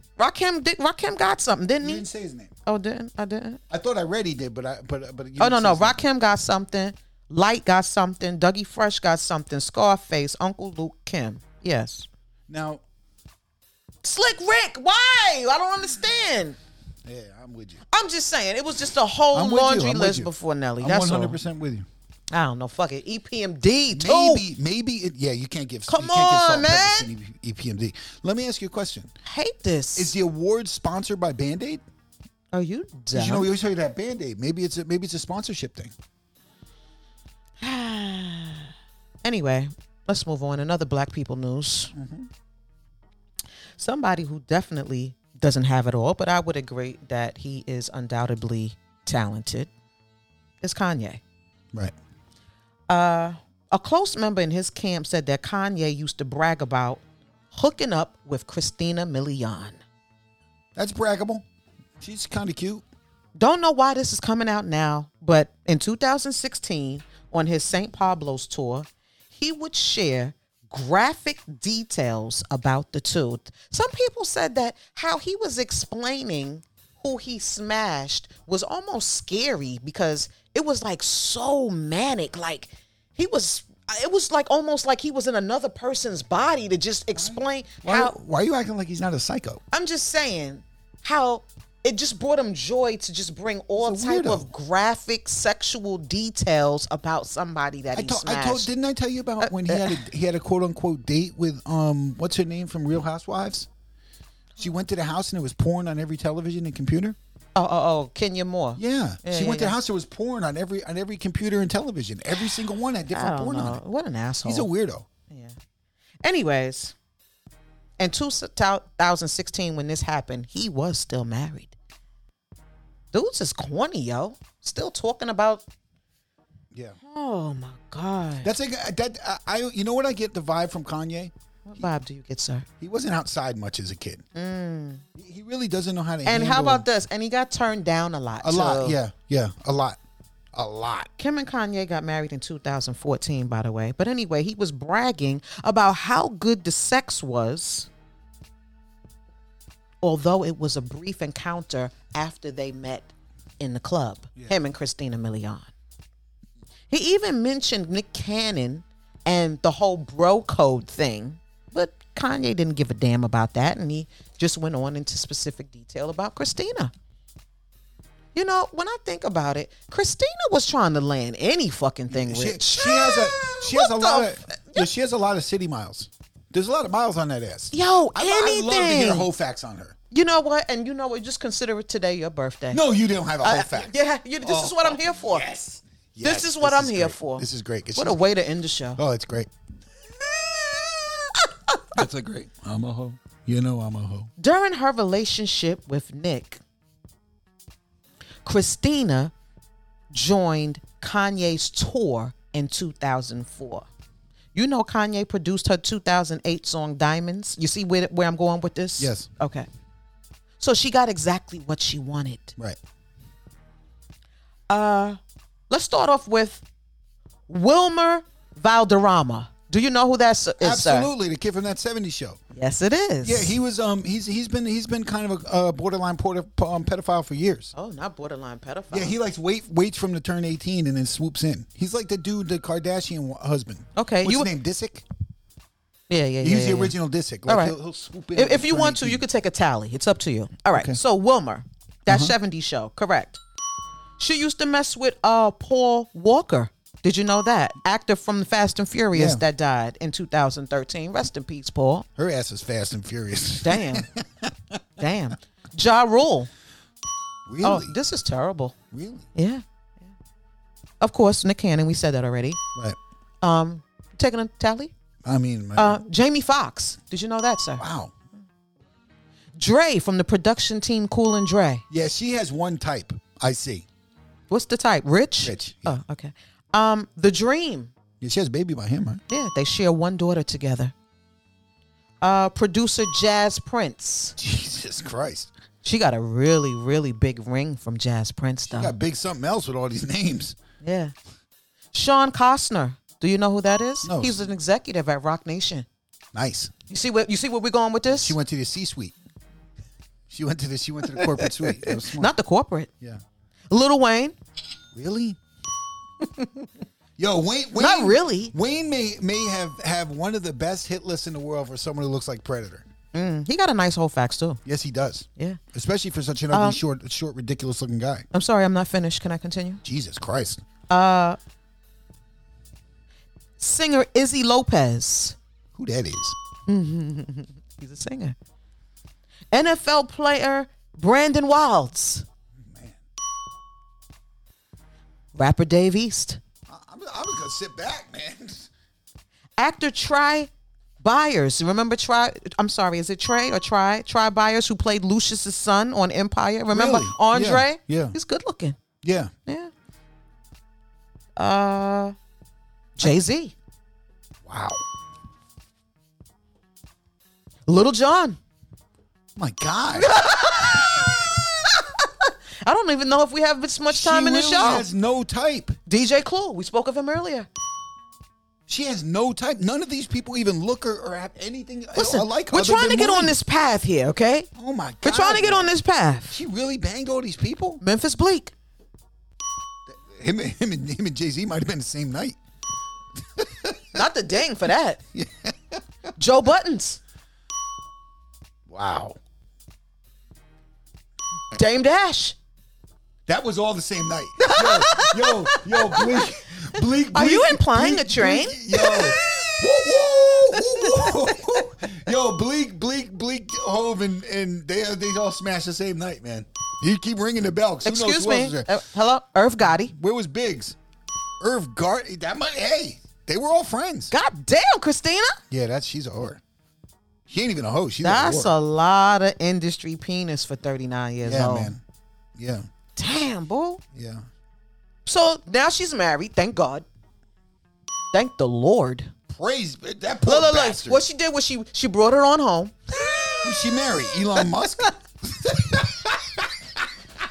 Rakim did Rakim got something, didn't he? You didn't say his name. Oh, didn't I? Didn't. I thought I read he did, but I but but you Oh didn't no, say no. his name. Rakim got something. Light got something. Dougie Fresh got something. Scarface, Uncle Luke, Kim. Yes. Now, Slick Rick. Why? I don't understand. yeah, I'm with you. I'm just saying it was just a whole I'm with you. laundry I'm with list you. before Nelly. I'm That's 100 all. percent with you. I don't know. Fuck it. E EPMD too. Maybe maybe it, yeah, you can't give. Come you can't give on, salt and pepper E man. to EPMD. Let me ask you a question. Hate this. Is the award sponsored by Band Aid? Are you dumb? You know, we always hear that Band Aid. Maybe it's a, maybe it's a sponsorship thing. Anyway, let's move on. Another black people news. Mm-hmm. Somebody who definitely doesn't have it all, but I would agree that he is undoubtedly talented, is Kanye. Right. Uh, a close member in his camp said that Kanye used to brag about hooking up with Christina Milian. That's braggable. She's kind of cute. Don't know why this is coming out now, but in 2016, on his St. Pablo's tour, he would share graphic details about the two. Some people said that how he was explaining who he smashed was almost scary because it was like so manic. Like he was, it was like almost like he was in another person's body to just explain Why, how. why are you acting like he's not a psycho? I'm just saying how it just brought him joy to just bring all He's a type weirdo. of graphic sexual details about somebody that I, he told I smashed. Uh, told. Didn't I tell you about when he had a, he had a quote unquote date with um what's her name from Real Housewives? She went to the house and it was porn on every television and computer. oh, oh, oh, Kenya Moore. Yeah, Yeah, she yeah, went to yeah. the house. There was porn on every on every computer and television. Every single one had I different don't porn on know. it. What an asshole. He's a weirdo. yeah. Anyways, in 2016, when this happened, he was still married. Dudes is corny, yo. Still talking about. Yeah, Oh my God. that's like uh, that. I, I you know what I get the vibe from Kanye. what vibe do you get, sir? He wasn't outside much as a kid. He- He really doesn't know how to. Mm. And how handle about this? And he got turned down a lot. a lot? too. Yeah, yeah, a lot, a lot. Kim and Kanye got married in 2014, by the way. But anyway, he was bragging about how good the sex was, although it was a brief encounter after they met in the club, him and Christina Milian. He even mentioned Nick Cannon and the whole bro code thing, but Kanye didn't give a damn about that. And he just went on into specific detail about Christina. You know, when I think about it, Christina was trying to land any fucking thing She, rich. she has a she has What a the lot of f- yeah, she has a lot of city miles. There's a lot of miles on that ass. Yo, I, I anything. love to hear whole facts on her. you know what? And you know what? Just consider it today your birthday. No, you don't have a whole Uh, fact. Yeah, you, this is what I'm here for. Oh, Yes. This Yes, is what I'm here great. for. This is great. 'cause What a she's- way to end the show. oh, it's great. That's a great. I'm a hoe. You know I'm a hoe. During her relationship with Nick, Christina joined Kanye's tour in 2004. You know, Kanye produced her 2008 song Diamonds. You see where, where I'm going with this? Yes. Okay. So she got exactly what she wanted. Right. Uh, let's start off with Wilmer Valderrama. Do you know who that is, sir? Absolutely, the kid from that '70s show. Yes, it is. Yeah, he was. Um, he's he's been he's been kind of a, a borderline porta, um, pedophile for years. Oh, not borderline pedophile. Yeah, he likes wait waits from the turn 18 and then swoops in. He's like the dude, the Kardashian wa- husband. Okay, what's you- his name? Disick. yeah, yeah, yeah. He's yeah, the yeah. original Disick. Like, All right. he'll, he'll swoop in. If, when if you he's want to, 18. you could take a tally. It's up to you. All right. So Wilmer, Uh-huh. that '70s show, correct? She used to mess with uh Paul Walker. Did you know that actor from Fast and Furious Yeah. that died in 2013? Rest in peace, Paul. Her ass is fast and furious. Damn, damn. Ja Rule. really? Oh, this is terrible. really? Yeah. Of course, Nick Cannon. We said that already. Right. Um, taking a tally. I mean, man, Uh, Jamie Foxx. Did you know that, sir? wow. Dre from the production team Cool and Dre. Yeah, she has one type. I see. What's the type? Rich. Rich, Oh, okay. Um, The Dream. Yeah, she has a baby by him, right? Yeah, they share one daughter together. Uh, producer Jazz Prince. Jesus Christ. She got a really, really big ring from Jazz Prince, You though. got big something else with all these names. yeah. Sean Costner. Do you know who that is? No. He's an executive at Rock Nation. Nice. You see where you see where we're going with this? She went to the C suite. She went to the she went to the corporate suite. That was smart. Not the corporate. yeah. Lil Wayne. Really? Yo, Wayne, Wayne. Not really. Wayne may may have have one of the best hit lists in the world for someone who looks like Predator. Mm, he got a nice whole fax too. Yes, he does. Yeah. Especially for such an Um, ugly, short, short, ridiculous looking guy. I'm sorry, I'm not finished. Can I continue? Jesus Christ. Singer Izzy Lopez. Who that is? He's a singer. NFL player Brandon Wilds. Rapper Dave East. I, I'm, I'm just gonna sit back, man. Actor Try Byers. Remember Try? I'm sorry, is it Trey or Try? Try Byers, who played Lucius's son on Empire. Remember Really? Andre? Yeah, yeah. He's good looking. Yeah. Yeah. Uh, Jay Z. Wow. Little John. My God. I don't even know if we have this much time she in the really show. has no type. DJ Clue. We spoke of him earlier. She has no type. None of these people even look or, or have anything I- Listen, I like. we're other trying to than get on Wayne. this path here, okay? Oh my God. We're trying to get on this path. She really banged all these people. Memphis Bleak. Him, him, and, him and Jay Z might have been the same night. Not the ding for that. Joe Buttons. Wow. Dame Dash. That was all the same night. Yo, yo, yo, bleak, bleak. Are you Bleak, implying Bleak, a train? Bleak, Yo, woo, woo, woo, woo. yo, bleak, bleak, bleak. Hove and, and they they all smashed the same night, man. You keep ringing the bell. 'cause who knows Excuse who else me. was there. Uh, hello? Irv Gotti. Where was Biggs? Irv Gar. That might. Hey, they were all friends. God damn, Christina. Yeah, that's she's a whore. She ain't even a hoe. She's That's a whore. a lot of industry penis for 39 years yeah, old. man. Yeah, Damn, boo. yeah. So now she's married. Thank God. Thank the Lord. Praise that poor Look, look, look. bastard. What she did was she she brought her on home. Who she married? Elon Musk?